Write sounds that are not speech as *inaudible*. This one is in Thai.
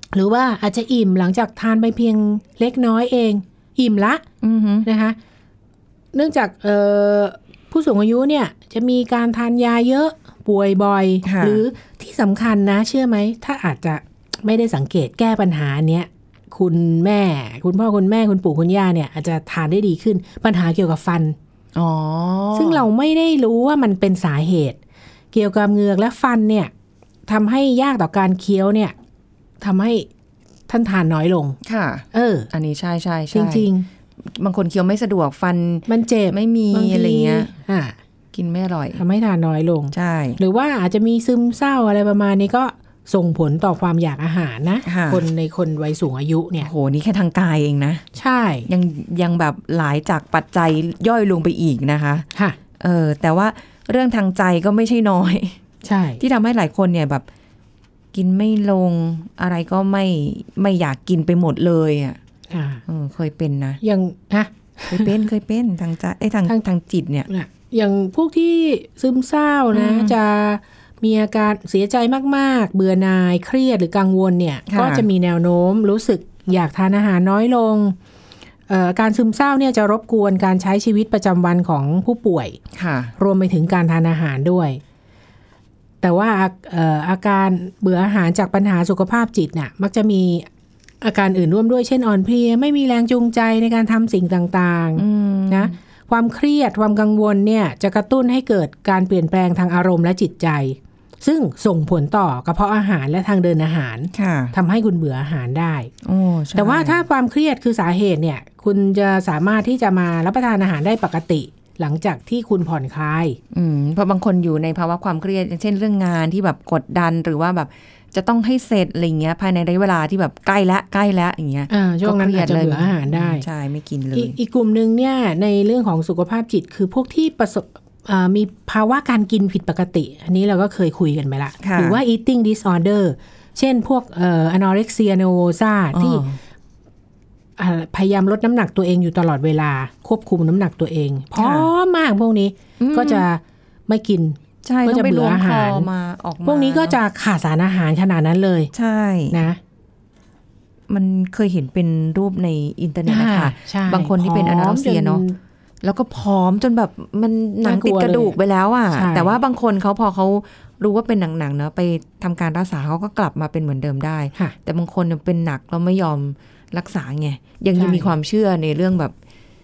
หรือว่าอาจจะอิ่มหลังจากทานไปเพียงเล็กน้อยเอง อิ่มละ อือฮึ นะคะ เนื่องจากเอ่อผู้สูงอายุเนี่ยจะมีการทานยาเยอะป่วยบ่อย ค่ะ หรือที่สำคัญนะ เชื่อไหม ถ้าอาจจะ ไม่ได้สังเกตแก้ปัญหาเนี้ยคุณแม่ คุณพ่อคุณแม่คุณปู่คุณย่าเนี่ยอาจจะทานได้ดีขึ้นปัญหาเกี่ยวกับฟัน อ๋อ ซึ่งเราไม่ได้รู้ว่ามันเป็นสาเหตุ เกี่ยวกับเหงือกและฟันเนี่ยทำให้ยากต่อการเคี้ยวเนี่ยทำให้ท่านทานน้อยลง ค่ะ เออ อันนี้ใช่ใช่ จ ใช่ ริง บางคนเคี้ยวไม่สะดวกฟัน ๆ มันเจ็บ ไม่มี บางที อะไรเงี้ย อ่า กินไม่อร่อย ทำให้ทานน้อยลง ใช่ หรือว่าอาจจะมีซึมเศร้าอะไรประมาณนี้ก็ส่งผลต่อความอยากอาหารนะ ค่ะ คนในคนวัยสูงอายุเนี่ย โอ้โหนี่แค่ทางกายเองนะ ใช่ ยังยังแบบหลายจากปัจจัยย่อยลงไปอีกนะคะ ค่ะ เออแต่ว่าเรื่องทางใจก็ไม่ใช่น้อย *laughs* ใช่ ที่ทำให้หลายคนเนี่ยแบบ กินไม่ลงอะไรก็ไม่ไม่อยากกินไปหมดเลยอ่ะ อ่า เออเคยเป็นนะ ยังฮะ เคยเป็นเคยเป็นทางใจไอ้ยทาง ทาง ทางจิตเนี่ย เนี่ยอย่างพวกที่ซึมเศร้านะ อืม จะมีอาการเสียใจมากๆ เบื่อหน่ายเครียดหรือกังวลเนี่ย ค่ะ ก็จะมีแนวโน้มรู้สึกอยากทานอาหารน้อยลงเอ่ออาการซึมเศร้าเนี่ยจะรบกวนการใช้ชีวิตประจำวันของผู้ป่วย ค่ะ รวมไปถึงการทานอาหารด้วย แต่ว่าอาเอ่ออาการเบื่ออาหารจากปัญหาสุขภาพจิตน่ะมักจะมีอาการอื่นร่วมด้วยเช่นอ่อนเพลียไม่มีแรงจูงใจในการทำสิ่งต่างๆ อืม นะความเครียดความกังวลเนี่ยจะกระตุ้นให้เกิดการเปลี่ยนแปลงทางอารมณ์และจิตใจ ซึ่งส่งผลต่อกระเพาะอาหารและทางเดินอาหาร ค่ะ ทำให้คุณเบื่ออาหารได้ โอ้ใช่ แต่ว่าถ้าความเครียดคือสาเหตุเนี่ยคุณจะสามารถที่จะมารับประทานอาหารได้ปกติ หลังจากที่คุณผ่อนคลาย อืมเพราะบางคนอยู่ในภาวะความเครียดอย่างเช่นเรื่องงานที่แบบกดดันหรือว่าแบบ จะต้องให้เสร็จอะไรเงี้ย ภายในระยะเวลาที่แบบใกล้ละใกล้ละอย่างเงี้ย อ่าช่วงนั้น ก็ครี อาจ ด จะ ลย เบื่ออาหารได้ ใช่ไม่กินเลย อีกอีกกลุ่มหนึ่งเนี่ยในเรื่องของสุขภาพจิตคือพวกที่ประสบอ่ามีภาวะการกินผิดปกติ อันนี้เราก็เคยคุยกันไปละ ะ หรือว่า eating disorder เช่นพวกเอ่อ anorexia nervosa ที่ อ๋อ อ่าพยายามลดน้ำหนักตัวเองอยู่ตลอดเวลา ควบคุมน้ำหนักตัวเองพร้อมมากพวกนี้ อืม ก็จะไม่กิน ใช่ ก็ ต้อ จะ งไป เบื่ รวอม อา ค หา อ ร มาออกมา พวกนี้ก็จะขาดสารอาหารขนาดนั้นเลย ใช่ นะ มันเคยเห็นเป็นรูปในอินเทอร์เน็ตนะคะ ใช่ บางคนที่เป็น ผม anorexia เนอะ แล้วก็ผอมจนแบบมันหนัง น่ากลัว ติดกระดูกไปแล้วอ่ะ ใช่ แต่ว่าบางคนเขาพอเขารู้ว่าเป็นหนังๆเนอะไปทำการรักษาเขาก็กลับมาเป็นเหมือนเดิมได้ ค่ะ แต่บางคนเนี่ยเป็นหนักแล้วไม่ยอมรักษาไงยัง ใช่ ยังมีความเชื่อในเรื่องแบบ